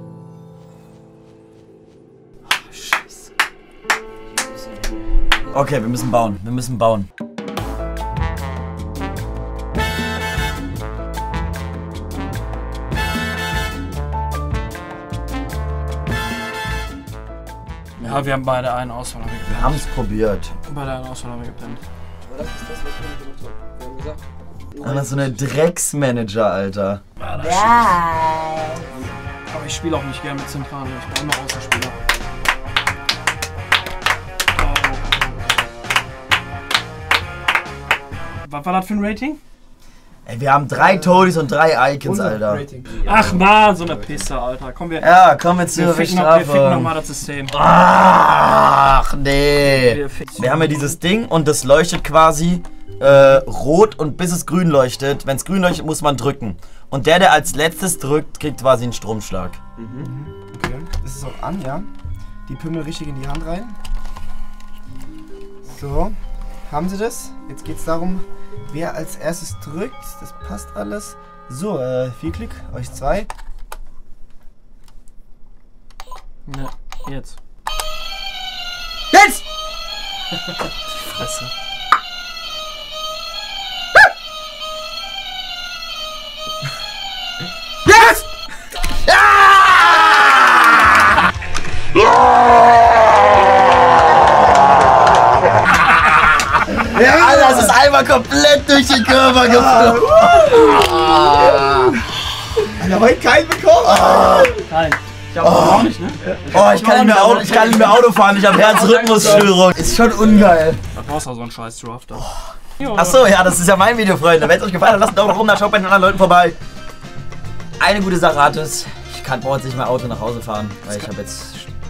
Okay, wir müssen bauen. Wir müssen bauen. Ja, wir haben beide einen Ausfall haben wir Wir haben es probiert. Beide einen Ausfall haben wir gepennt. Aber das ist das, was wir nicht gemacht haben. Wir haben gesagt, Und das ist so eine Drecksmanager, Alter. Aber ich spiele auch nicht gerne mit Zentralen. Ich brauche noch Außenspieler. Was war das für ein Rating? Ey, wir haben drei Toadies und drei Icons, Unser Alter. Rating. Ach man, so eine Pisse, Alter. Komm, wir, Ja, kommen wir wir, zur ficken, noch, wir ficken noch Bestrafung. mal das System. Ach, nee. Wir. Wir haben ja dieses Ding und das leuchtet quasi äh, rot und bis es grün leuchtet. Wenn es grün leuchtet, muss man drücken. Und der, der als letztes drückt, kriegt quasi einen Stromschlag. Okay. Das ist auch an, ja. Die Pimmel richtig in die Hand rein. So. Haben Sie das? Jetzt geht es darum, wer als erstes drückt. Das passt alles. So, äh, viel Glück. Euch zwei. Ne, jetzt. Jetzt! Fresse. Einmal komplett durch den Körper geflogen. Alter, heute keinen bekommen. Nein. Ich hab auch nicht, ne? Oh, ich kann nicht mehr Auto, ich kann nicht mehr Auto fahren, ich habe Herzrhythmusstörung. Ist schon ungeil. Da brauchst du auch so einen scheiß Draft. Achso, ja, das ist ja mein Video, Freunde. Wenn es euch gefallen hat, lasst einen Daumen nach oben da, schaut bei den anderen Leuten vorbei. Eine gute Sache hat es. Ich kann morgen nicht mehr Auto nach Hause fahren, weil ich habe jetzt